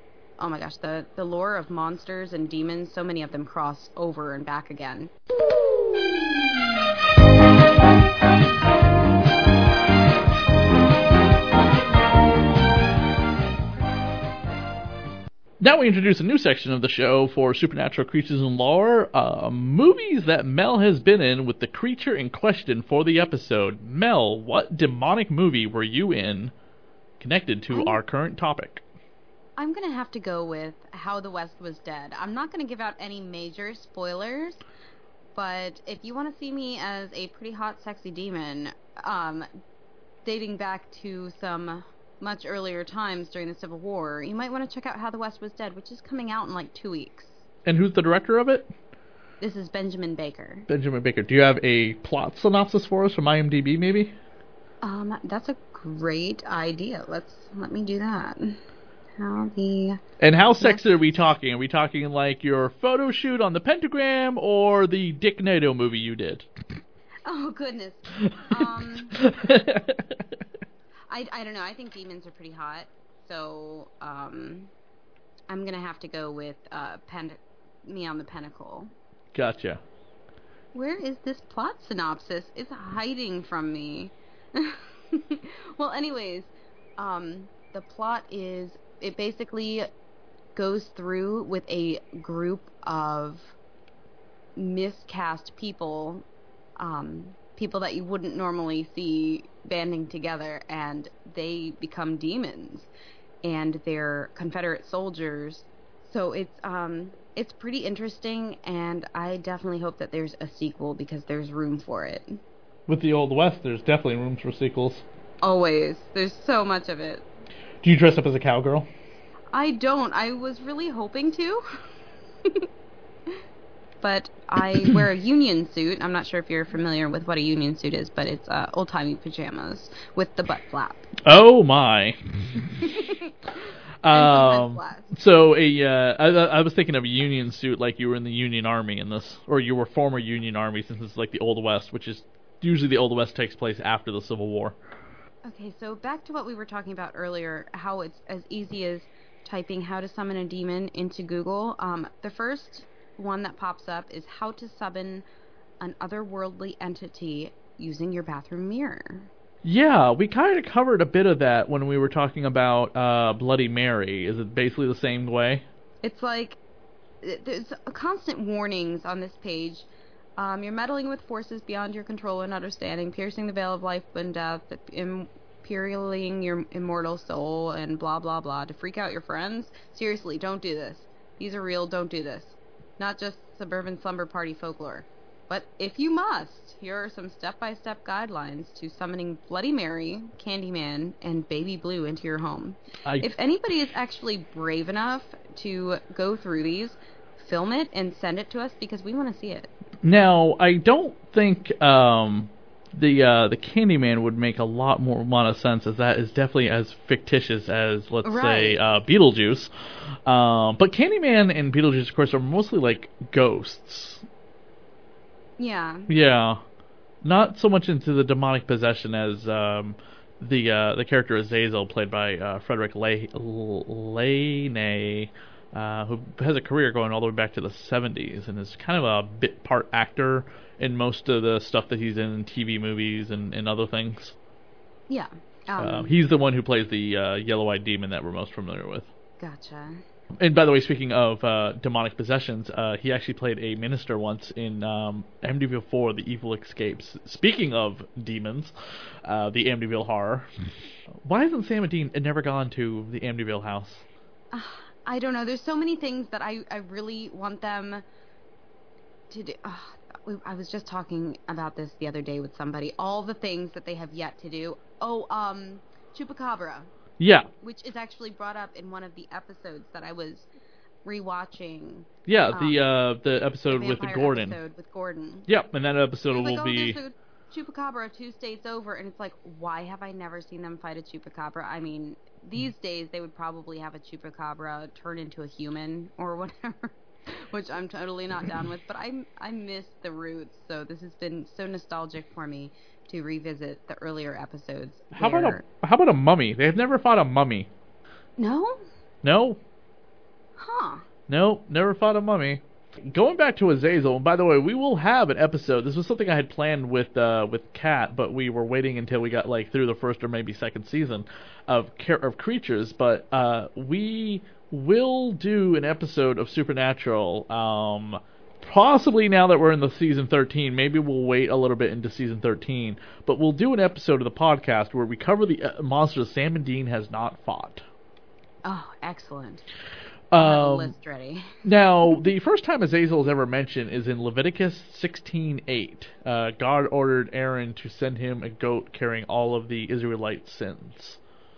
oh my gosh, the, the lore of monsters and demons, so many of them cross over and back again. Now we introduce a new section of the show for supernatural creatures and lore, uh, movies that Mel has been in with the creature in question for the episode. Mel, what demonic movie were you in connected to I'm- our current topic? I'm gonna have to go with How the West Was Dead. I'm not gonna give out any major spoilers, but if you want to see me as a pretty hot, sexy demon, um, dating back to some much earlier times during the Civil War, you might want to check out How the West Was Dead, which is coming out in like two weeks. And who's the director of it? This is Benjamin Baker. Benjamin Baker. Do you have a plot synopsis for us from IMDb, maybe? Um, that's a great idea. Let's let me do that. How the And how sexy are we talking? Are we talking like your photo shoot on the pentagram or the Dick Nato movie you did? oh goodness. Um, I, I don't know. I think demons are pretty hot. So, um, I'm going to have to go with uh, pen- Me on the Pentacle. gotcha. Where is this plot synopsis? It's hiding from me. well, anyways, um, the plot is it basically goes through with a group of miscast people, um, people that you wouldn't normally see banding together, and they become demons, and they're Confederate soldiers. So it's um it's pretty interesting, and I definitely hope that there's a sequel because there's room for it. With the Old West, there's definitely room for sequels. Always, there's so much of it. Do you dress up as a cowgirl? I don't. I was really hoping to. but I wear a union suit. I'm not sure if you're familiar with what a union suit is, but it's uh, old timey pajamas with the butt flap. Oh my. Um, so a uh, I, I was thinking of a Union suit, like you were in the Union Army in this, or you were former Union Army, since it's like the Old West, which is usually the Old West takes place after the Civil War. Okay, so back to what we were talking about earlier, how it's as easy as typing how to summon a demon into Google. Um, the first one that pops up is how to summon an otherworldly entity using your bathroom mirror. Yeah, we kind of covered a bit of that when we were talking about uh, Bloody Mary. Is it basically the same way? It's like there's constant warnings on this page. Um, you're meddling with forces beyond your control and understanding, piercing the veil of life and death, imperiling your immortal soul, and blah blah blah to freak out your friends. Seriously, don't do this. These are real. Don't do this. Not just suburban slumber party folklore. But if you must, here are some step-by-step guidelines to summoning Bloody Mary, Candyman, and Baby Blue into your home. I If anybody is actually brave enough to go through these, film it and send it to us because we want to see it. Now, I don't think um, the uh, the Candyman would make a lot more amount of sense, as that is definitely as fictitious as, let's say, uh, Beetlejuice. Um, but Candyman and Beetlejuice, of course, are mostly like ghosts. Yeah. Yeah, not so much into the demonic possession as um, the uh, the character of Azazel, played by uh, Fredric Le- Lehne, uh, who has a career going all the way back to the 70s and is kind of a bit part actor in most of the stuff that he's in, in TV movies and, and other things. Yeah. Um, Uh, he's the one who plays the uh, yellow-eyed demon that we're most familiar with. gotcha. And by the way, speaking of uh, demonic possessions, uh, he actually played a minister once in um, Amityville 4: The Evil Escapes. Speaking of demons, uh, the Amityville horror. Why hasn't Sam and Dean never gone to the Amityville house? I don't know. There's so many things that I, I really want them to do. We- I was just talking about this the other day with somebody. All the things that they have yet to do. Oh, um, Chupacabra, Yeah, which is actually brought up in one of the episodes that I was rewatching. yeah, Um, the uh, the episode the with the Gordon. Episode with Gordon. Yep, and that episode will like, oh, be. chupacabra two states over, and it's like, why have I never seen them fight a chupacabra? I mean, these days they would probably have a chupacabra turn into a human or whatever, which I'm totally not down with. But I I miss the roots, so this has been so nostalgic for me to revisit the earlier episodes. How about a how about a mummy? They've never fought a mummy. no? No, Huh? no, never fought a mummy. Going back to Azazel, and by the way, we will have an episode. This was something I had planned with uh, with Kat, but we were waiting until we got like through the first or maybe second season of of Creatures. But uh, we will do an episode of Supernatural. Um, possibly now that we're in the season 13, maybe we'll wait a little bit into season 13. But we'll do an episode of the podcast where we cover the uh, monsters Sam and Dean has not fought. Oh, excellent. Um, list ready. now, the first time Azazel is ever mentioned is in Leviticus 16:8. Uh, God ordered Aaron to send him a goat carrying all of the Israelite sins.